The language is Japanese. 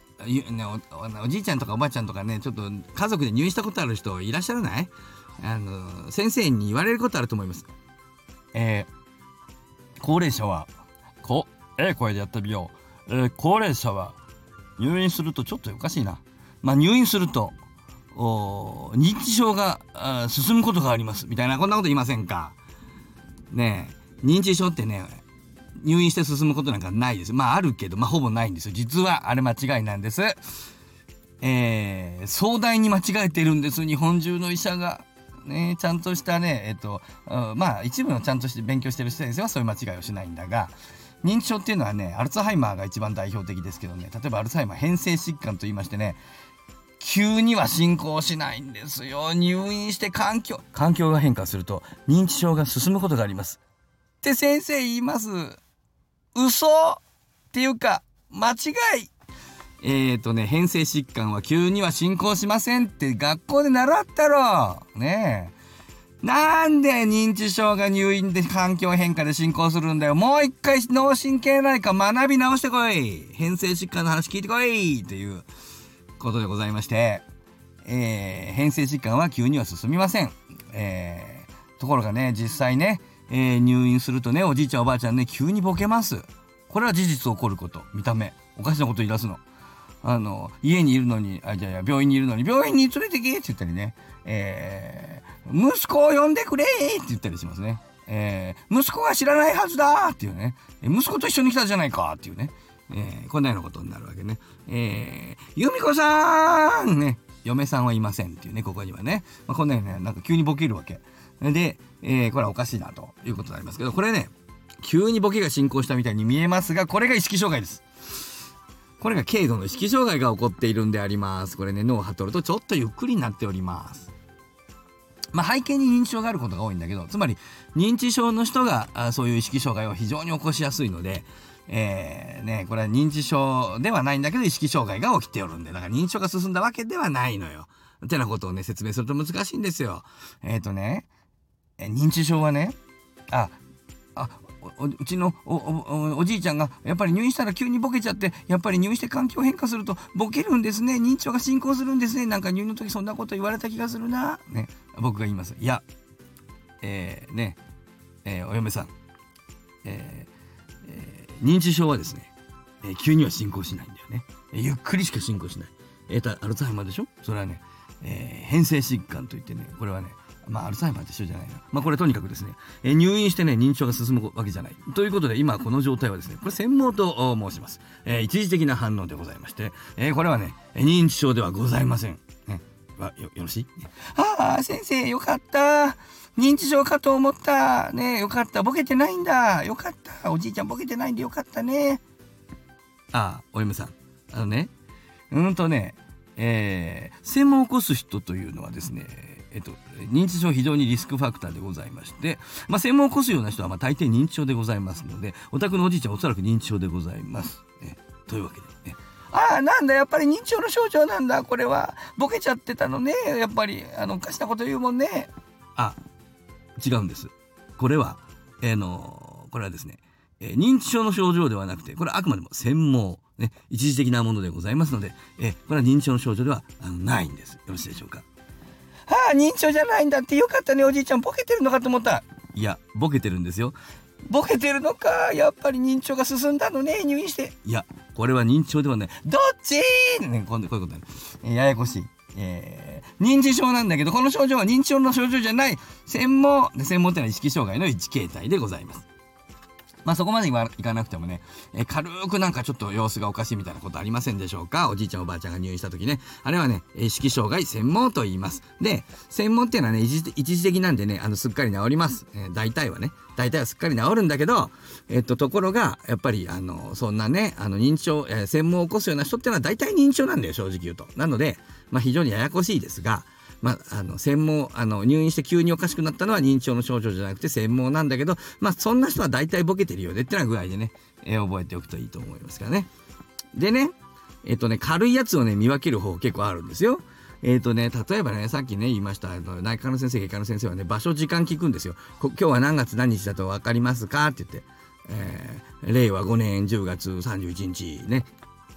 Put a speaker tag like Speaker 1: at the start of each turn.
Speaker 1: ね、おおじいちゃんとかおばあちゃんとかねちょっと家族で入院したことある人いらっしゃらない？あの先生に言われることあると思います。えー、高齢者はこええ声でやってみよう、えー、高齢者は入院するとちょっとおかしいな。まあ入院するとお認知症が進むことがありますみたいなこんなこと言いませんか？ねえ認知症ってね入院して進むことなんかないです。まああるけどまあほぼないんですよ。実はあれ間違いなんです。えー、壮大に間違えてるんです。日本中の医者が。ねちゃんとしたねえっとまあ一部のちゃんとして勉強してる先生はそういう間違いをしないんだが認知症っていうのはねアルツハイマーが一番代表的ですけどね。例えばアルツハイマー変性疾患と言いましてね急には進行しないんですよ。入院して環境環境が変化すると認知症が進むことがあります。って先生言います。嘘っていうか、間違い。えーとね、変性疾患は急には進行しませんって学校で習ったろ。ねえ。なんで認知症が入院で環境変化で進行するんだよ。もう一回脳神経内科学び直してこい。変性疾患の話聞いてこいっていうことでございまして、えー、変性疾患は急には進みません。えー、ところがね、実際ね、えー、入院するとねおじいちゃんおばあちゃんね急にボケます。これは事実起こること。見た目。おかしなこと言い出すの。あの家にいるのにあじゃあ病院にいるのに病院に連れてけって言ったりね、えー、息子を呼んでくれって言ったりしますね、えー、息子が知らないはずだっていうね。息子と一緒に来たじゃないかっていうね、えー、こんなようなことになるわけね、えー、由美子さんね。嫁さんはいませんっていうねここにはね、まあ、こんなようにねなんか急にボケるわけ。で、えー、これはおかしいなということになりますけどこれね急にボケが進行したみたいに見えますがこれが意識障害ですこれが軽度の意識障害が起こっているんであります。これね、脳を張っとるとちょっとゆっくりになっております。まあ、背景に認知症があることが多いんだけど、つまり認知症の人があそういう意識障害を非常に起こしやすいので、えー、ね、これは認知症ではないんだけど意識障害が起きておるんで、だから認知症が進んだわけではないのよ。ってなことをね、説明すると難しいんですよ。えっ、ー、とね、認知症はね、あ、あ、うちのおじいちゃんがやっぱり入院したら急にボケちゃってやっぱり入院して環境変化するとボケるんですね認知症が進行するんですねなんか入院の時そんなこと言われた気がするなね僕が言います。いやえー、ねえー、お嫁さん、えーえー、認知症はですね、えー、急には進行しないんだよね、ゆっくりしか進行しない。えー、アルツハイマーでしょ？それはね、えー、変性疾患といってねこれはねまあ、アルツハイマーと一緒じゃないな。まあ、これとにかくですね、え入院してね、認知症が進むわけじゃない。ということで、今この状態はですね、これ専門と申します。えー、一時的な反応でございまして、えー、これはね、認知症ではございません。ね、はよよろしい？ああ、先生、よかった。認知症かと思った。ねよかった。ボケてないんだ。よかった。おじいちゃんボケてないんでよかったね。ああ、お嫁さん。あのね、うんとね、えー、専門を起こす人というのはですね、えっと、認知症非常にリスクファクターでございまして、まあ、専門を起こすような人はまあ大抵認知症でございますのでお宅のおじいちゃんおそらく認知症でございます。えというわけでね。ああなんだやっぱり認知症の症状なんだ。これはボケちゃってたのね。やっぱりあのおかしなこと言うもんね。あ違うんです。これはえー、のこれはですね、えー、認知症の症状ではなくてこれはあくまでも専門。ね。一時的なものでございますので、え、これは認知症の症状ではないんです。よろしいでしょうか。ああ認知症じゃないんだってよかったねおじいちゃんボケてるのかと思った。いやボケてるんですよ。ボケてるのかやっぱり認知症が進んだのね入院して。いやこれは認知症ではない。どっちね今度こういうことね。ややこしい。えー、認知症なんだけどこの症状は認知症の症状じゃない。専門専門ってのは意識障害の一形態でございますまあそこまでいかなくてもね、えー、軽くなんかちょっと様子がおかしいみたいなことありませんでしょうか？おじいちゃんおばあちゃんが入院した時ね。あれはね、意識障害専門と言います。で、専門っていうのはね、一時的なんでね、あの、すっかり治ります。えー、大体はね。大体はすっかり治るんだけど、えっと、ところが、やっぱり、あの、そんなね、あの、認知症、えー、専門を起こすような人っていうのは大体認知症なんだよ、正直言うと。なので、まあ非常にややこしいですが、まあ、あの専門あの入院して急におかしくなったのは認知症の症状じゃなくて専門なんだけど、まあ、そんな人は大体ボケてるよねってな具合でね、えー、覚えておくといいと思いますからね。でね、えっ、とね、軽いやつをね、見分ける方結構あるんですよ。えっ、ー、とね、例えばね、さっきね、言いました、内科の先生、外科の先生はね、場所、時間聞くんですよ。今日は何月何日だと分かりますかって言って、えー、令和5年10月31日ね、